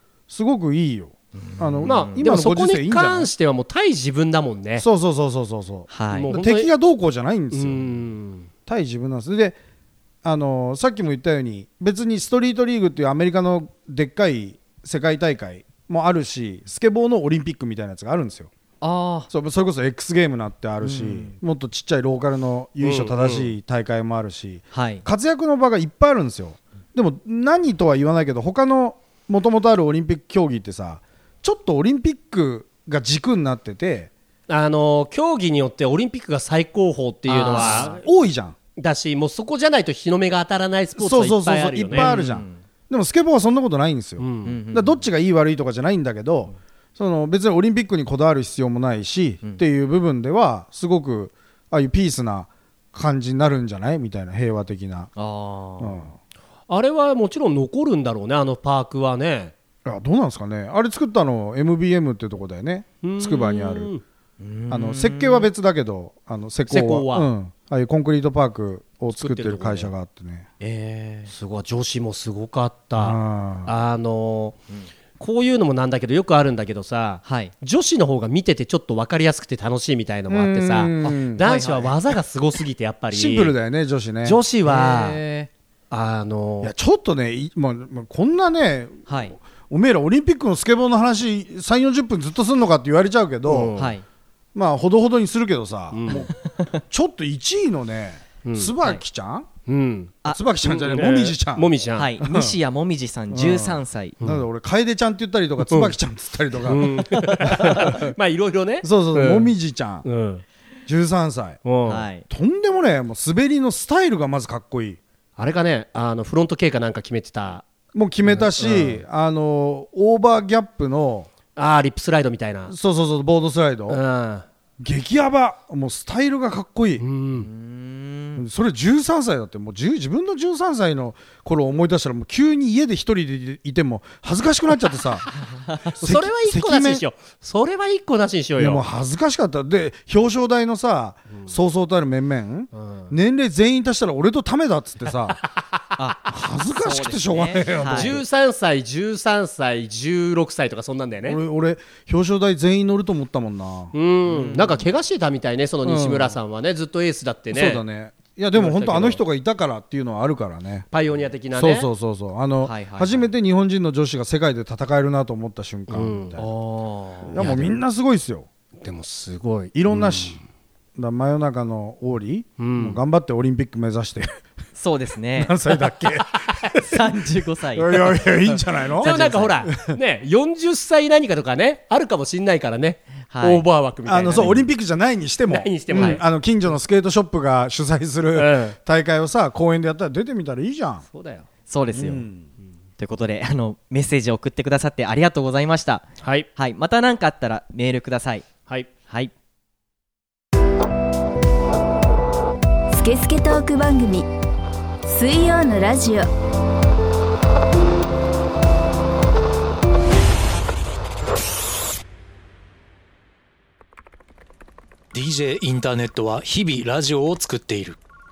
すごくいいよあのまあで今ものそごこ時世いにいんじゃな関いしてはもう対自分だもんねそうそうそうそうそうそうはいもう本当に敵がどうこうじゃないんうですよん対自分なんですであのさっきも言ったように別にストリートリーグっていうアメリカのでっかい世界大会もあるしスケボーのオリンピックみたいなやつがあるんですよあそうそれこそ X ゲームなってあるし、もっとちっちゃいローカルの由緒正しい大会もあるし、あはい活躍の場がいっぱいあるんですよでも何とは言わないけど他のもともとあるオリンピック競技ってさちょっとオリンピックが軸になっててあの競技によってオリンピックが最高峰っていうのは多いじゃんだしもうそこじゃないと日の目が当たらないスポーツそうがそいうっそぱういそあうるいよっねぱいあるじゃん、でもスケボーはそんなことないんですよ、うんだからどっちがいい悪いとかじゃないんだけど、その別にオリンピックにこだわる必要もないし、っていう部分ではすごくああいうピースな感じになるんじゃないみたいな平和的な、あー、うん、あれはもちろん残るんだろうねあのパークはねいやどうなんですかねあれ作ったの MBM っていうとこだよねうんつくばにあるあの設計は別だけどあの施工は施工はうん、ああいうコンクリートパークを作ってる会社があってねえすごい女子もすごかったあああのこういうのもなんだけどよくあるんだけどさー、はい女子の方が見ててちょっと分かりやすくて楽しいみたいのもあってさうん男子は技がすごすぎてやっぱりシンプルだよね女子ね女子はえあのいやちょっとねい、まあまあ、こんなねーはいおめえらオリンピックのスケボーの話3 4 0分ずっとすんのかって言われちゃうけど、うんはいまあほどほどにするけどさ、うんもうちょっと1位のね、うん椿ちゃん、うんあ椿ちゃんじゃない、えーもみじちゃん、もみじちゃんはい西矢椛さん13歳なんだ俺楓ちゃんって言ったりとか椿ちゃんって言ったりとか、うん まあいろいろねそうそうそう、んもみじちゃんうん13歳うんはいとんでもねえもう滑りのスタイルがまずかっこいいあれがねあのフロント K かなんか決めてたもう決めたし、あのオーバーギャップのあーリップスライドみたいなそうそうそうボードスライド、うん激ヤバもうスタイルがかっこいい、うんうーんんそれ13歳だってもう10自分の13歳の頃を思い出したらもう急に家で一人でいても恥ずかしくなっちゃっ てさそれは一個なしにしよようそれは一個なしにしよういやもうよ恥ずかしかったで表彰台のさ、そうそうたる面々、うん年齢全員足したら俺とためだっつってさあ恥ずかしくてしょうがねえよ、はい13歳13歳16歳とかそんなんだよね俺俺表彰台全員乗ると思ったもんな、うんなんか怪我してたみたいねその西村さんはねずっとエースだってそうねだねいやでも本当言あいまのしたけ人がいたからっていうのはあるからねパイオニア的なそうねそうそうそうあの、はいはいはい初めて日本人の女子が世界で戦えるなと思った瞬間みたいな、いおやもうみんなすごいですよでもすごいいろんなし、だから真夜中のオーリー、んもう頑張ってオリンピック目指して そうですね何歳だっけい35歳やいやいやいいんじゃないのでもなんかほらね40歳何かとかねあるかもしんないからねオはいーバー枠みたいあなのそうオリンピックじゃないにしてもないにしてもうんはいあの近所のスケートショップが主催すうんる大会をさ公園でやったら出てみたらいいじゃん。そうだよそうですよ、ということであのメッセージを送ってくださってありがとうございましたはいはいまた何かあったらメールくださいはいはいスケスケトーク番組水曜のラジオ「DJ インターネット」は日々ラジオを作っている